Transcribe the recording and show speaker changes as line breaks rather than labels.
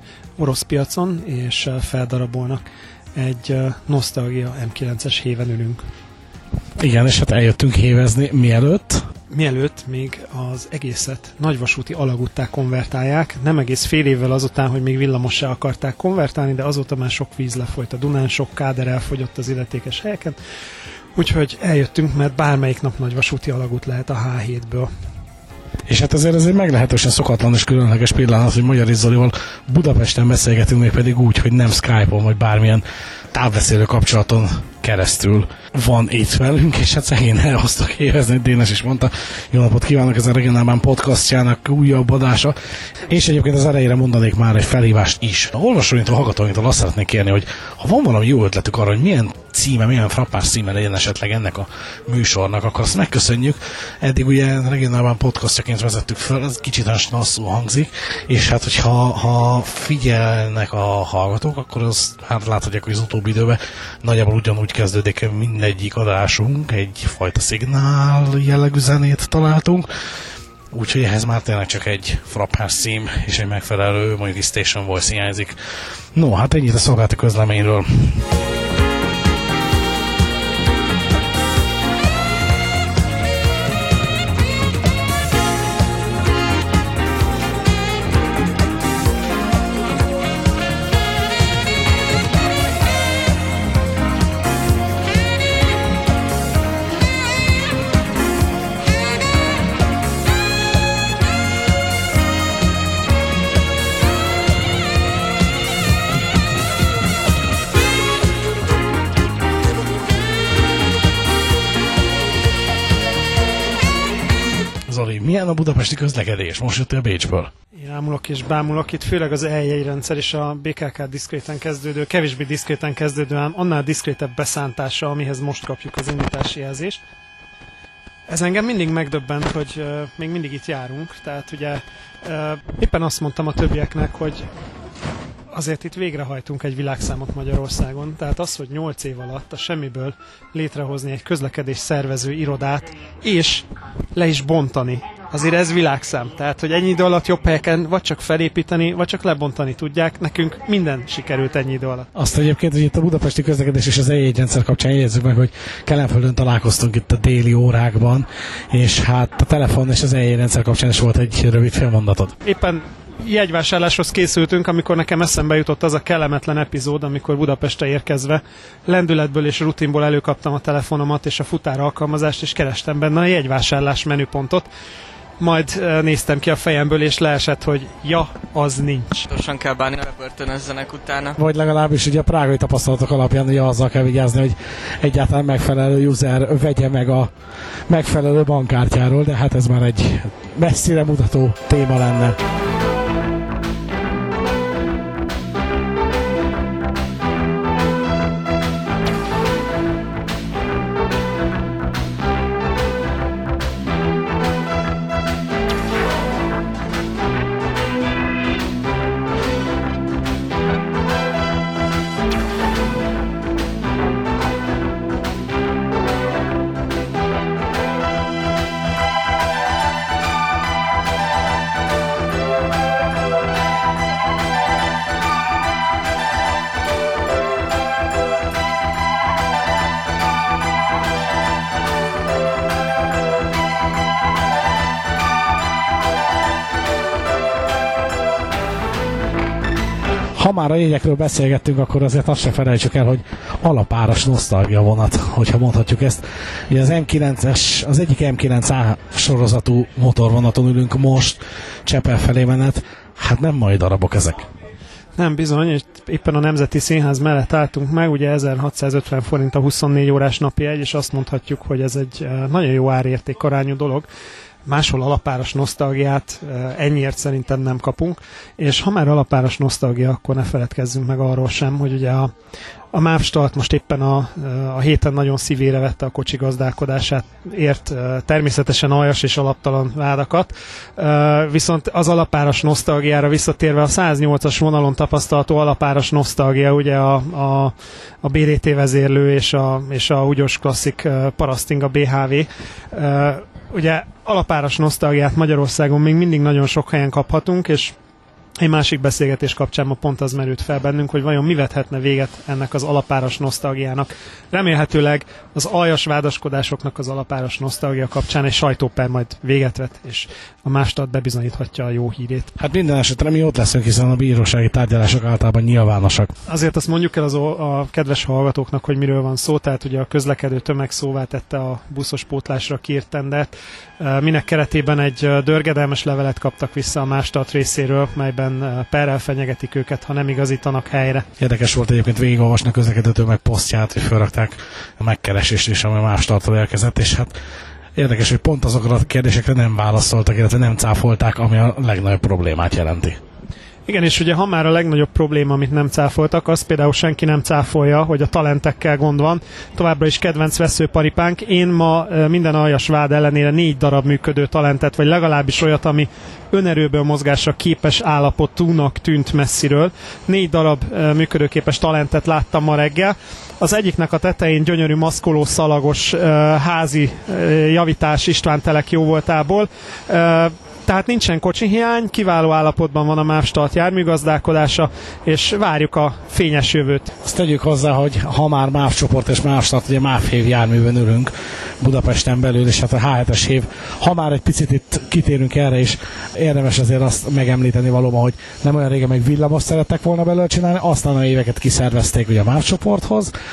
orosz piacon, és feldarabolnak. Egy Nostalgia M9-es héven ülünk.
Igen, és hát eljöttünk hévezni mielőtt.
Mielőtt még az egészet nagyvasúti alagúttá konvertálják, nem egész fél évvel azután, hogy még villamossá akarták konvertálni, de azóta már sok víz lefolyt a Dunán, sok káder elfogyott az illetékes helyeken, úgyhogy eljöttünk, mert bármelyik nap nagyvasúti alagút lehet a H7-ből.
És hát azért ez egy meglehetősen szokatlan és különleges pillanat, hogy Magyar Zolival Budapesten beszélgetünk, még pedig úgy, hogy nem Skype-on, vagy bármilyen távbeszélő kapcsolaton keresztül van itt velünk, és hát szegény elhoztak érezni, Dénes is mondta. Jó napot kívánok, ez a Regionálban podcastjának újabb adása. És egyébként az elejére mondanék már egy felhívást is. A olvasóinktól, hallgatóinktól azt szeretnék kérni, hogy ha van valami jó ötletük arra, hogy milyen címe, milyen frappás címe legyen esetleg ennek a műsornak, akkor azt megköszönjük. Eddig ugye regionálban podcastjaként vezettük föl, ez kicsit nasszul hangzik, és hát hogyha ha figyelnek a hallgatók, akkor az hát láthatják, hogy az utóbbi időben nagyjából ugyanúgy kezdődik mindegyik adásunk, egyfajta szignál jellegű zenét találtunk, Úgyhogy ehhez már tényleg csak egy frappás szím és egy megfelelő, mondjuk Station Voice hiányzik. No, hát ennyit a szolgálati közleményről. A budapesti közlekedés? Most jöttél Bécsből.
Én ámulok és bámulok itt, főleg az eljei rendszer és a BKK diszkréten kezdődő, kevésbé diszkréten kezdődő, ám annál diszkrétebb beszántása, amihez most kapjuk az indítási jelzést. Ez engem mindig megdöbbent, hogy még mindig itt járunk, tehát ugye éppen azt mondtam a többieknek, hogy azért itt végrehajtunk egy világszámot Magyarországon, tehát az, hogy 8 év alatt a semmiből létrehozni egy közlekedés szervező irodát, és le is bontani. Azért ez világszám. Tehát, hogy ennyi idő alatt jobb helyeken vagy csak felépíteni, vagy csak lebontani tudják. Nekünk minden sikerült ennyi idő alatt.
Azt egyébként, hogy itt a budapesti közlekedés és az e rendszer kapcsán jegyezzük meg, hogy Kelenföldön találkoztunk itt a déli órákban, és hát a telefon és az e rendszer kapcsán is volt egy rövid félmondatod.
Éppen jegyvásárláshoz készültünk, amikor nekem eszembe jutott az a kellemetlen epizód, amikor Budapestre érkezve lendületből és rutinból előkaptam a telefonomat és a futár alkalmazást, és kerestem benne a jegyvásárlás menüpontot. Majd néztem ki a fejemből, és leesett, hogy ja, az nincs.
Gyorsan kell bánni, ne börtönözzenek utána.
Vagy legalábbis ugye a prágai tapasztalatok alapján ugye azzal kell vigyázni, hogy egyáltalán megfelelő user vegye meg a megfelelő bankkártyáról, de hát ez már egy messzire mutató téma lenne. Ha már a jegyekről beszélgettünk, akkor azért azt se felejtsük el, hogy alapáras nosztalgia vonat, hogyha mondhatjuk ezt. Ugye az M9-es, az egyik M9A sorozatú motorvonaton ülünk most, Csepel felé menet, hát nem mai darabok ezek.
Nem bizony, és éppen a Nemzeti Színház mellett álltunk meg, ugye 1650 forint a 24 órás napi egy, és azt mondhatjuk, hogy ez egy eh, nagyon jó árérték arányú dolog máshol alapáras nosztalgiát ennyiért szerintem nem kapunk, és ha már alapáras nosztalgia, akkor ne feledkezzünk meg arról sem, hogy ugye a, a Mávstalt most éppen a, a héten nagyon szívére vette a kocsi gazdálkodását, ért természetesen aljas és alaptalan vádakat, viszont az alapáras nosztalgiára visszatérve a 108-as vonalon tapasztalható alapáras nosztalgia, ugye a, a, a BDT vezérlő és a, és a Ugyos Klasszik Paraszting a BHV, ugye alapáras nosztalgiát Magyarországon még mindig nagyon sok helyen kaphatunk, és egy másik beszélgetés kapcsán ma pont az merült fel bennünk, hogy vajon mi vethetne véget ennek az alapáras nosztalgiának. Remélhetőleg az aljas vádaskodásoknak az alapáras nosztalgia kapcsán egy sajtóper majd véget vet, és a mástat bebizonyíthatja a jó hírét.
Hát minden esetre mi ott leszünk, hiszen a bírósági tárgyalások általában nyilvánosak.
Azért azt mondjuk el az a kedves hallgatóknak, hogy miről van szó, tehát ugye a közlekedő tömeg szóvá tette a buszos pótlásra kiírt tendert, minek keretében egy dörgedelmes levelet kaptak vissza a mástat részéről, melyben perrel fenyegetik őket, ha nem igazítanak helyre.
Érdekes volt egyébként végigolvasni a közlekedőtől meg posztját, hogy felrakták a megkeresést is, ami más tartól érkezett, és hát érdekes, hogy pont azokra a kérdésekre nem válaszoltak, illetve nem cáfolták, ami a legnagyobb problémát jelenti.
Igen, és ugye ha már a legnagyobb probléma, amit nem cáfoltak, az például senki nem cáfolja, hogy a talentekkel gond van. Továbbra is kedvenc veszőparipánk. Én ma minden aljas vád ellenére négy darab működő talentet, vagy legalábbis olyat, ami önerőből mozgásra képes állapotúnak tűnt messziről. Négy darab működőképes talentet láttam ma reggel. Az egyiknek a tetején gyönyörű maszkoló szalagos házi javítás István Telek jó voltából tehát nincsen kocsi hiány, kiváló állapotban van a MÁV start járműgazdálkodása, és várjuk a fényes jövőt.
Azt tegyük hozzá, hogy ha már MÁV csoport és MÁV start, ugye MÁV hév járműben ülünk Budapesten belül, és hát a H7-es hév, ha már egy picit itt kitérünk erre is, érdemes azért azt megemlíteni valóban, hogy nem olyan régen meg villamos szerettek volna belőle csinálni, aztán a éveket kiszervezték ugye a MÁV csoporthoz,